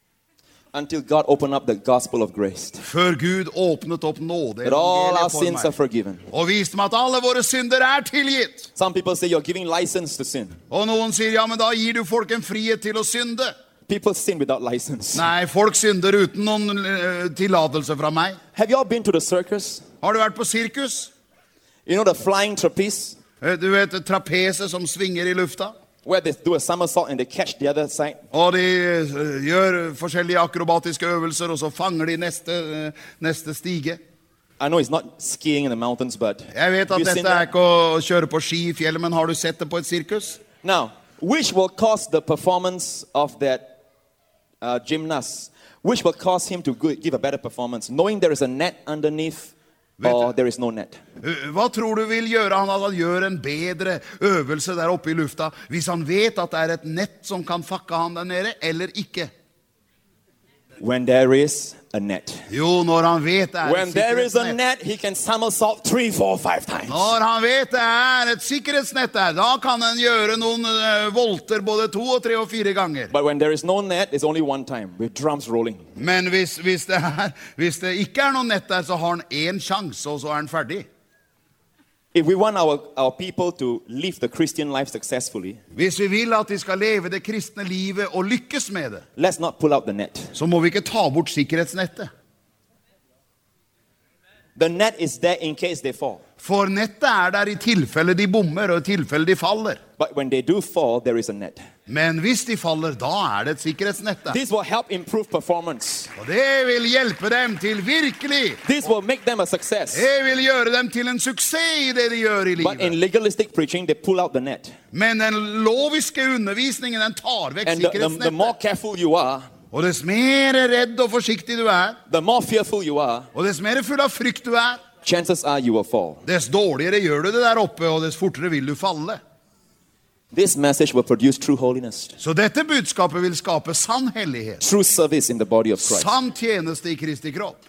until God opened up the gospel of grace. Før Gud åpnet opp nåde That all our evangeliet sins are for meg, forgiven. og viste meg at alle våre synder er tilgitt. Some people say you're giving license to sin. Og noen sier, ja, men da gir du folk en frihet til å synde. People sin without license. Nei, folk synder uten noen eh, tillatelse fra meg. Have you all been to the circus? Har du vært på sirkus? You know the flying trapeze Eh, Du vet, trapeset som svinger i lufta. where they do a somersault and they catch the other side? Og de eh, gjør forskjellige akrobatiske øvelser, og så fanger de neste, eh, neste stige. I know it's not skiing in the mountains, but Jeg vet have at you seen dette that? er ikke å kjøre på ski i fjellet, men har du sett det på et sirkus? Now, which will cause the performance of that uh, gymnast, which will cause him to go- give a better performance, knowing there is a net underneath Vet or there is no net. Eh, Hva tror du vil gjøre han at han gjør en bedre øvelse der oppe i lufta, hvis han vet at det er et nett som kan fakke han der nede, eller ikke? When there is a net. Jo, når han vet det er When et there is a sikkerhetsnett. net, he can somersault three, four, five times. Når han vet det er et sikkerhetsnett der, da kan han gjøre noen eh, volter både to og tre og fire ganger. But when there is no net, it's only one time with drums rolling. Men hvis, hvis, det er, hvis det ikke er noe nett der, så har han én sjanse, og så er han ferdig. If we want our, our people to live the Christian life successfully, Hvis vi vil at de skal leve det kristne livet og lykkes med det, let's not pull out the net. så må vi ikke ta bort sikkerhetsnettet. The net is there in case they fall. For nettet er der i tilfelle de bommer og i tilfelle de faller. But when they do fall, there is a net. Men hvis de faller, da er det et sikkerhetsnett der. This will help improve performance. Og det vil hjelpe dem til virkelig. This will make them a success. Det vil gjøre dem til en suksess i det de gjør i But livet. in legalistic preaching, they pull out the net. Men den loviske undervisningen, den tar vekk And the, the, the more sikkerhetsnettet. careful you are, Og dess mer redd og forsiktig du er, the more fearful you are, og dess mer full av frykt du er, chances are you will fall. dess dårligere gjør du det der oppe, og dess fortere vil du falle. This message will produce true holiness, Så dette budskapet vil skape sann hellighet. true service in the body of Christ. Sann tjeneste i Kristi kropp.